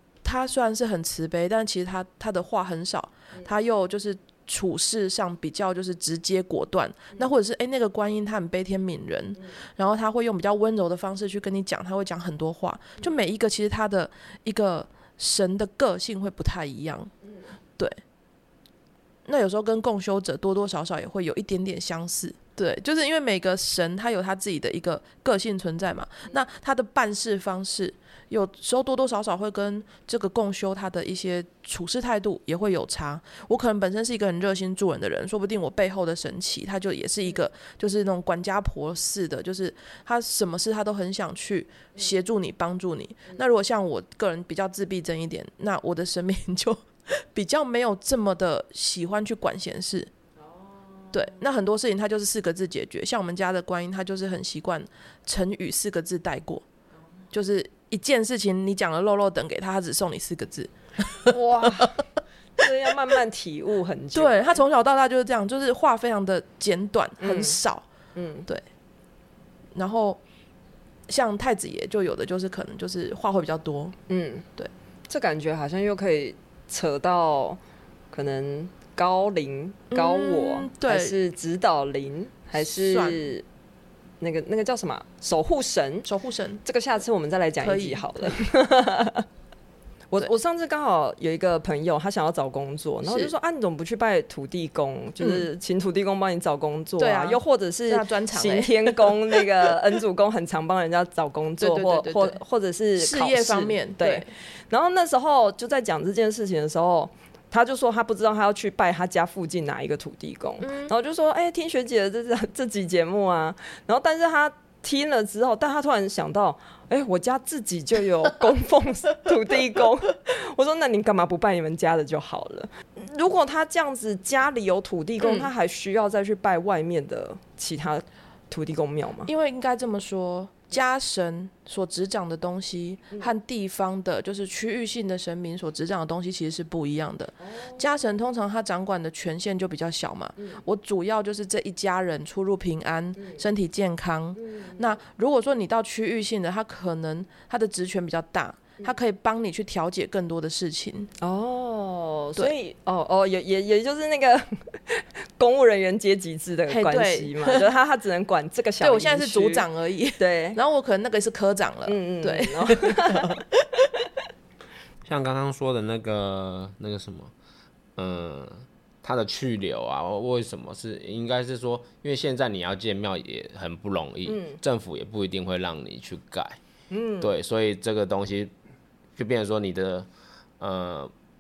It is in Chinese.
他虽然是很慈悲，但其实他他的话很少，他又就是。处事上比较就是直接果断，那或者是哎、诶那个观音他很悲天悯人，然后他会用比较温柔的方式去跟你讲，他会讲很多话，就每一个其实他的一个神的个性会不太一样，对。那有时候跟共修者多多少少也会有一点点相似，对，就是因为每个神他有他自己的一个个性存在嘛，那他的办事方式有时候多多少少会跟这个共修他的一些处事态度也会有差。我可能本身是一个很热心助人的人，说不定我背后的神奇他就也是一个就是那种管家婆似的，就是他什么事他都很想去协助你、帮助你。那如果像我个人比较自闭症一点，那我的生命 就比较没有这么的喜欢去管闲事。对，那很多事情他就是四个字解决。像我们家的观音，他就是很习惯成语四个字带过，就是一件事情你讲了漏漏等给他，他只送你四个字。哇， 这要慢慢体悟很久，对他从小到大就是这样，就是话非常的简短，嗯很少。嗯然后像太子爷，就有的就是可能就是话会比较多，嗯，对，这感觉好像又可以扯到可能高龄高我，嗯对还是指导灵，还算是那个那个叫什么啊守护神？守护神，这个下次我们再来讲可一以集好了。 我我上次刚好有一个朋友，他想要找工作，然后我就是说啊，你怎么不去拜土地公？就是请土地公帮你找工作嗯对啊又或者是是他专长行欸天宫那个恩主公很常帮人家找工作， 对对或对对或对或者是事考业试方面，对。对，然后那时候就在讲这件事情的时候，他就说他不知道他要去拜他家附近哪一个土地公，然后就说哎、听学姐的这这集节目啊，然后但是他听了之后，但他突然想到，哎、我家自己就有供奉土地公， 我说那你干嘛不拜你们家的就好了？如果他这样子家里有土地公，嗯他还需要再去拜外面的其他土地公庙 吗？因为应该这么说，家神所执掌的东西嗯和地方的，就是区域性的神明所执掌的东西其实是不一样的。哦家神通常他掌管的权限就比较小嘛，嗯我主要就是这一家人出入平安、身体健康。嗯那如果说你到区域性的，他可能他的职权比较大。嗯他可以帮你去调解更多的事情，哦，对所以哦哦，也也也就是那个 公务人员阶级制的嘿关对系嘛， 就是他他只能管这个小。对我现在是组，长 而已，对，然后我可能那个是科长了，嗯嗯，对，然后像刚刚说的那个那个什么，嗯，它的去留啊，为什么是应该是说，因为现在你要建庙也很不容易，政府也不一定会让你去改，嗯，对，所以这个东西就变成说你的呃